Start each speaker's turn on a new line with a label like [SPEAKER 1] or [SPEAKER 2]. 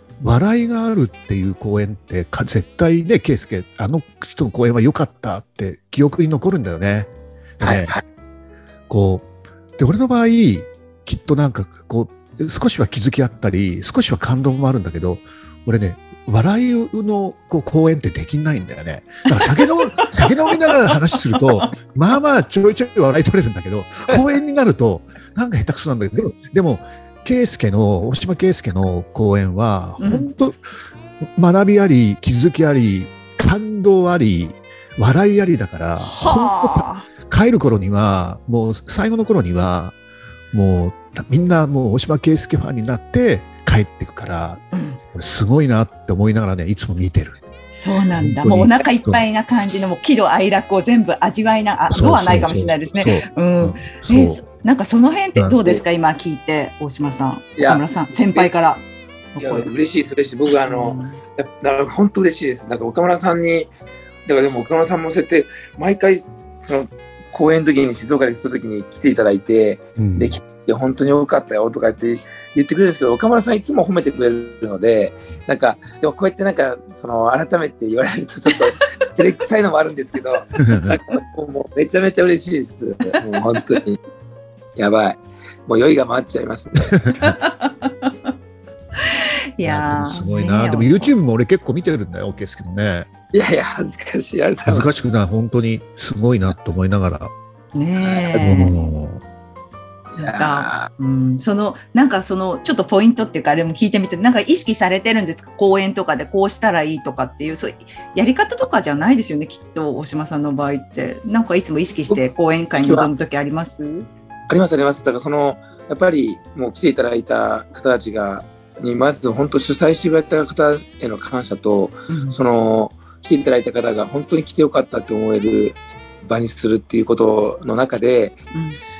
[SPEAKER 1] 笑いがあるっていう講演ってか、絶対ね、圭介、あの人の講演は良かったって記憶に残るんだよね。
[SPEAKER 2] ー
[SPEAKER 1] で
[SPEAKER 2] は
[SPEAKER 1] ね
[SPEAKER 2] いはい
[SPEAKER 1] こう、で、俺の場合、きっとなんかこう、少しは気づきあったり、少しは感動もあるんだけど、俺ね、笑いのこう公演ってできないんだよね。だから酒の酒飲み ながら話すると、まあまあちょいちょい笑い取れるんだけど、公演になると、なんか下手くそなんだけど、でもでも、圭介の、大島圭介の公演は、
[SPEAKER 3] うん
[SPEAKER 1] 本当、学びあり、気づきあり、感動あり、笑いありだから、
[SPEAKER 3] はあ。
[SPEAKER 1] 帰る頃には、もう最後の頃には、もうみんなもう大島圭介ファンになって帰ってくから、
[SPEAKER 3] うん
[SPEAKER 1] すごいなって思いながらね、いつも見てる。
[SPEAKER 3] そうなんだ。
[SPEAKER 1] 本当
[SPEAKER 3] も
[SPEAKER 1] に
[SPEAKER 3] うお腹いっぱいな感じの、もう喜怒哀楽を全部味わいな、あ、のはないかもしれないですね。
[SPEAKER 1] ね。
[SPEAKER 3] うん。
[SPEAKER 1] そう
[SPEAKER 3] え
[SPEAKER 1] そう
[SPEAKER 3] そなんかその辺ってどうですか今聞いて、大島さん、
[SPEAKER 2] いや
[SPEAKER 3] 岡村さん、先輩からの
[SPEAKER 2] いや
[SPEAKER 3] 声。
[SPEAKER 2] 嬉しいです嬉しい僕あの、だだから本当嬉しいです。なんか岡村さんに、だからでも岡村さんもそうやって、毎回その公演の時に静岡で来た時に来ていただいて、
[SPEAKER 1] うん
[SPEAKER 2] できて本当に良かったよとかって言ってくれるんですけど、岡村さんいつも褒めてくれるので、なんか、でもこうやってなんか、その改めて言われるとちょっと照れくさいのもあるんですけど、なんかもうめちゃめちゃ嬉しいです。もう本当に。やばい。もう酔いが回っちゃいますね。
[SPEAKER 3] いや
[SPEAKER 1] で
[SPEAKER 3] ー
[SPEAKER 1] もすごいな、
[SPEAKER 3] ね
[SPEAKER 1] でも YouTube も俺結構見てるんだよ、ケーですけどね、
[SPEAKER 2] いやいや、恥ずかしい。ありがとう
[SPEAKER 1] 恥
[SPEAKER 2] ご
[SPEAKER 1] ず
[SPEAKER 2] ざ
[SPEAKER 1] か
[SPEAKER 2] い
[SPEAKER 1] しくない、本当にすごいなと思いながら、
[SPEAKER 3] ねえ
[SPEAKER 1] うん
[SPEAKER 2] ます。いやー
[SPEAKER 3] うん、そのなんかそのちょっとポイントっていうかあれも聞いてみてなんか意識されてるんですか講演とかでこうしたらいいとかっていうそうやり方とかじゃないですよねきっと大島さんの場合ってなんかいつも意識して講演会に臨む時あります
[SPEAKER 2] ありますあります。だからそのやっぱりもう来ていただいた方たちがにまず本当主催してくれた方への感謝と
[SPEAKER 3] うん
[SPEAKER 2] その来ていただいた方が本当に来てよかったって思える場にするっていうことの中で
[SPEAKER 3] うん